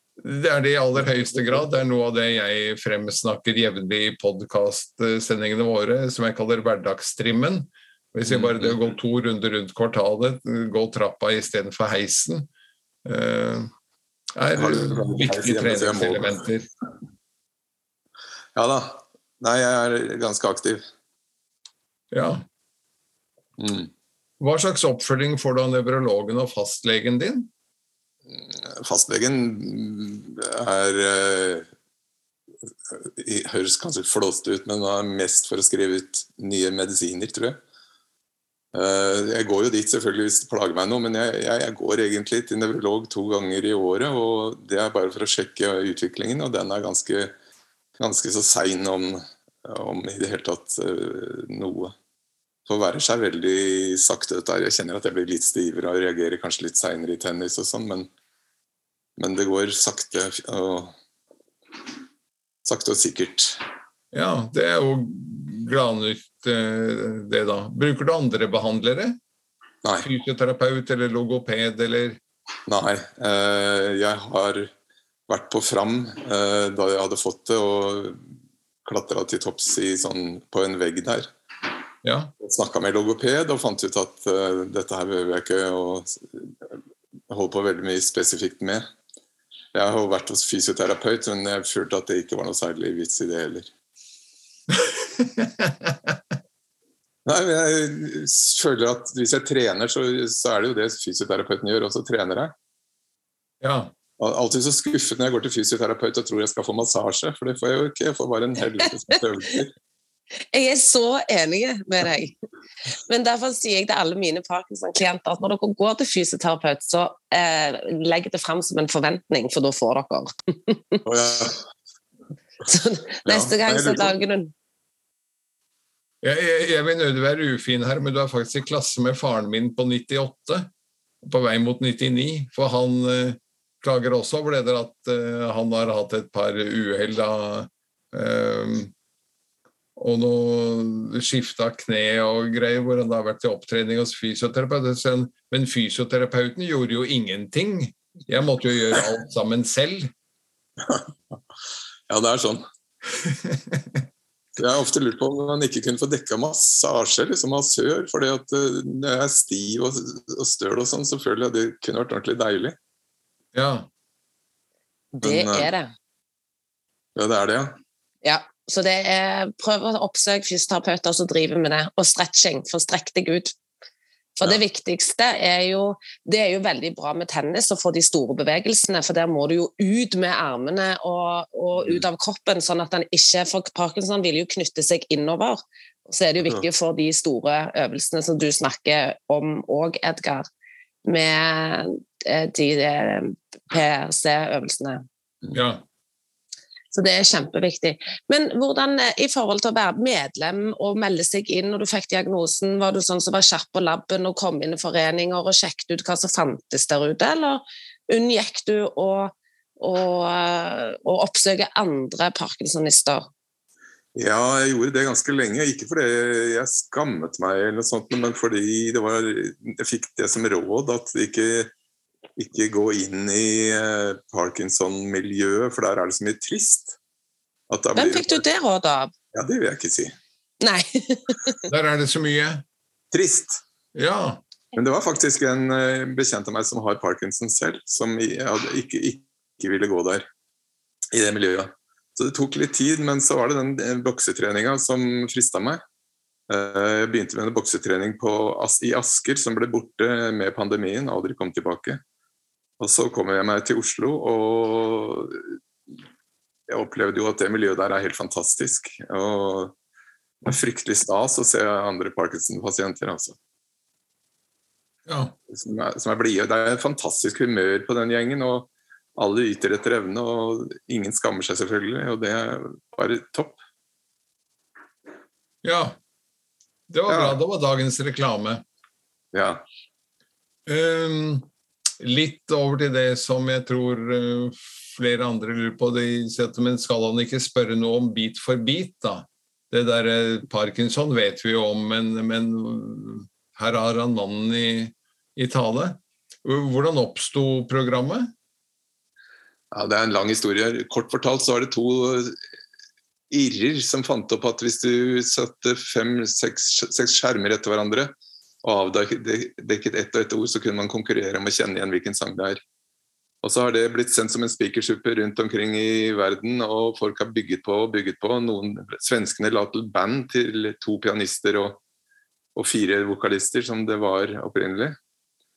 Det er det i aller høyeste grad. Det er noe av det jeg fremsnakker jevnlig i podkastsendingene våre, som jeg kaller hverdagstrimmen. Hvis vi bare det å gå to runder rundt kvartalet, gå trappa istedenfor heisen, Uh, er viktige treningselementer. Ja da. Nei, jeg er ganske aktiv. Ja. Mm. Hva slags oppfølging får du av nevrologen og fastlegen din? Fastlegen er eh, Høres kanskje flåsete ut, men han er mest for å skrive ut nye medisiner, tror jeg. Eh, Jeg går jo dit selvfølgelig hvis det plager meg noe, men jeg, jeg, jeg går egentlig til nevrolog to ganger i året. og Det er bare for å sjekke utviklingen, og den er ganske, ganske så sein om, om i det hele tatt eh, noe. Forverrer seg veldig sakte. dette her. Jeg kjenner at jeg blir litt stivere og reagerer kanskje litt seinere i tennis og sånn, men men det går sakte og sakte og sikkert. Ja, det er jo gladnytt, eh, det da. Bruker du andre behandlere? Nei. Fysioterapeut eller logoped eller nei eh, jeg har vært på Fram eh, da jeg hadde fått det, og klatra til topps sånn, på en vegg der. Ja. Snakka med logoped og fant ut at uh, dette her behøver jeg ikke å holde på veldig mye spesifikt med. Jeg har jo vært hos fysioterapeut, men jeg følte at det ikke var noe særlig vits i det heller. Nei, men jeg føler at Hvis jeg trener, så, så er det jo det fysioterapeuten gjør, også trener jeg. ja. Alltid så skuffet når jeg går til fysioterapeut og tror jeg skal få massasje, for det får jeg jo ikke. Jeg får bare en helvetes masse øvelser. Jeg er så enig med deg. Men derfor sier jeg til alle mine Parkinson-klienter at når dere går til fysioterapeut, så eh, legg det fram som en forventning, for da får dere. oh, ja. Så neste Ja, gang så lager du Jeg, jeg, jeg vil nødig være ufin her, men du er faktisk i klasse med faren min på 98, på vei mot 99. For han eh, klager også over det der at uh, han har hatt et par uhell da. uh, og noe skifta kne og greier, hvor han da har vært til opptrening hos fysioterapeut. Men fysioterapeuten gjorde jo ingenting. Jeg måtte jo gjøre alt sammen selv. ja, det er sånn. Jeg har ofte lurt på om man ikke kunne få dekka massasje, liksom massør. fordi at eh, når jeg er stiv og, og støl og sånn, så føler jeg det kunne vært ordentlig deilig. Ja. Det Men, det er det. Ja, det er det, ja. Ja. Så det er prøv å oppsøke fysioterapeuter som driver med det, og stretching, for strekk deg ut. For Ja. det viktigste er jo Det er jo veldig bra med tennis å få de store bevegelsene, for der må du jo ut med armene og, og ut av kroppen, sånn at den ikke For Parkinson vil jo knytte seg innover. Så er det jo viktig for de store øvelsene som du snakker om òg, Edgar, med eh, de PRC-øvelsene. ja. Så det er kjempeviktig. Men hvordan eh, i forhold til å være medlem og melde seg inn når du fikk diagnosen, var du sånn som var kjapp på laben og kom inn i foreninger og sjekket ut hva som fantes der ute, eller unngikk du å, å, å oppsøke andre parkinsonister? Ja, jeg gjorde det ganske lenge. Ikke fordi jeg skammet meg, eller noe sånt, men fordi var, jeg fikk det som råd at ikke, ikke gå inn i eh, Parkinson-miljøet, for der er det så mye trist. Hvem fikk du det rådet av? Ja, Det vil jeg ikke si. Nei. der er det så mye Trist. Ja. Men det var faktisk en eh, bekjent av meg som har parkinson selv, som ikke, ikke ville gå der, i det miljøet. Så det tok litt tid, men så var det den boksetreninga som frista meg. Eh, jeg begynte med en boksetrening på, i Asker, som ble borte med pandemien, aldri kom tilbake. Og så kom jeg meg til Oslo, og jeg opplevde jo at det miljøet der er helt fantastisk. Og det er fryktelig stas å se andre Parkinson-pasienter, altså. Ja. Som er, som er blide. Det er fantastisk humør på den gjengen. og alle yter etter evne, og ingen skammer seg selvfølgelig. Og det er bare topp. Ja. Det var ja. bra. Det var dagens reklame. Ja. Um, litt over til det som jeg tror uh, flere andre lurer på. De sier men skal han ikke spørre noe om bit for bit, da? Det der uh, Parkinson vet vi jo om, men, men her har han mannen i, i tale. Hvordan oppsto programmet? Ja, Det er en lang historie. Kort fortalt så var det to irrer som fant opp at hvis du satte fem-seks skjermer etter hverandre og avdekket ett og ett ord, så kunne man konkurrere om å kjenne igjen hvilken sang det er. Og så har det blitt sendt som en spikersuppe rundt omkring i verden, og folk har bygget på og bygget på. Noen Svenskene la til band til to pianister og, og fire vokalister, som det var opprinnelig.